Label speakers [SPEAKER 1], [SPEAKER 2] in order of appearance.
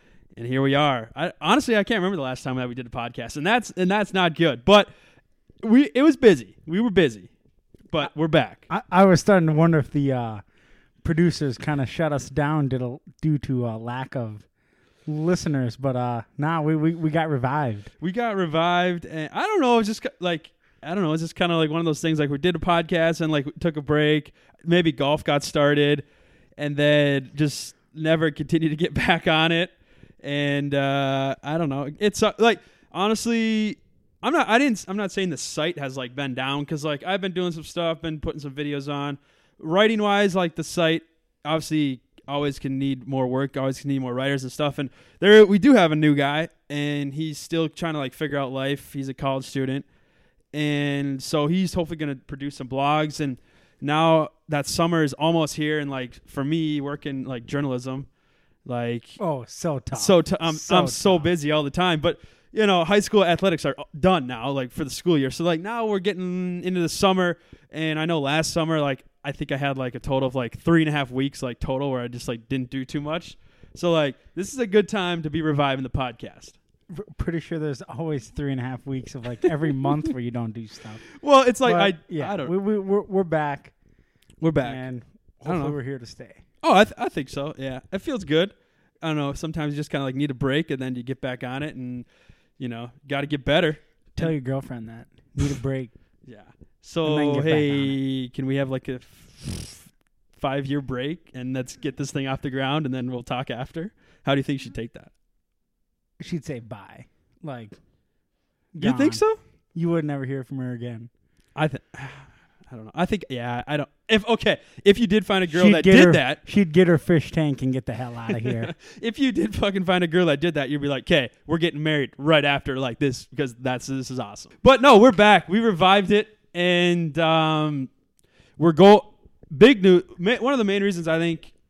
[SPEAKER 1] And here we are. I, honestly, I can't remember the last time that we did a podcast, and that's and that's not good. But we it was busy. We were busy, but we're back.
[SPEAKER 2] I, I was starting to wonder if the uh, producers kind of shut us down did a, due to a lack of listeners, but uh, nah, we, we, we got revived.
[SPEAKER 1] we got revived and i don't know it's just ki- like i don't know it's just kind of like one of those things like we did a podcast and like took a break maybe golf got started and then just never continued to get back on it and uh i don't know it's uh, like honestly i'm not i didn't i'm not saying the site has like been down because like i've been doing some stuff been putting some videos on writing wise like the site obviously always can need more work, always can need more writers and stuff. And there we do have a new guy, and he's still trying to like figure out life. He's a college student, and so he's hopefully going to produce some blogs. And now that summer is almost here, and like for me working like journalism, like
[SPEAKER 2] Oh, so tough.
[SPEAKER 1] so t- um, I'm
[SPEAKER 2] So
[SPEAKER 1] I'm so
[SPEAKER 2] tough.
[SPEAKER 1] busy all the time, but. You know, high school athletics are done now, like for the school year. So like now we're getting into the summer, and I know last summer, like I think I had like a total of like three and a half weeks, like total, where I just like didn't do too much. So like this is a good time to be reviving the podcast.
[SPEAKER 2] P- pretty sure there's always three and a half weeks of like every month where you don't do stuff.
[SPEAKER 1] Well, it's like
[SPEAKER 2] But,
[SPEAKER 1] I
[SPEAKER 2] yeah,
[SPEAKER 1] I don't
[SPEAKER 2] we, we, we're, we're back,
[SPEAKER 1] we're back.
[SPEAKER 2] and
[SPEAKER 1] I don't
[SPEAKER 2] hopefully
[SPEAKER 1] know.
[SPEAKER 2] we're here to stay.
[SPEAKER 1] Oh, I, th- I think so. Yeah, it feels good. I don't know. Sometimes you just kind of like need a break, and then you get back on it, and you know, got to get better.
[SPEAKER 2] Tell your girlfriend that. Need a break.
[SPEAKER 1] Yeah.
[SPEAKER 2] then
[SPEAKER 1] So
[SPEAKER 2] get back on
[SPEAKER 1] hey, can we have like a f- five year break and let's get this thing off the ground and then we'll talk after? How do you think she'd take that?
[SPEAKER 2] She'd say bye. Like,
[SPEAKER 1] You think
[SPEAKER 2] gone.
[SPEAKER 1] so?
[SPEAKER 2] You would never hear from her again.
[SPEAKER 1] I think I don't know. I think yeah, I don't if okay, if you did find a girl
[SPEAKER 2] She'd
[SPEAKER 1] that
[SPEAKER 2] get
[SPEAKER 1] did
[SPEAKER 2] her-
[SPEAKER 1] that,
[SPEAKER 2] She'd get her fish tank and get the hell out of here.
[SPEAKER 1] if you did fucking find a girl that did that, you'd be like, "Okay, we're getting married right after like this because that's this is awesome." But no, we're back. We revived it, and um, we're go big new. Ma- one of the main reasons I think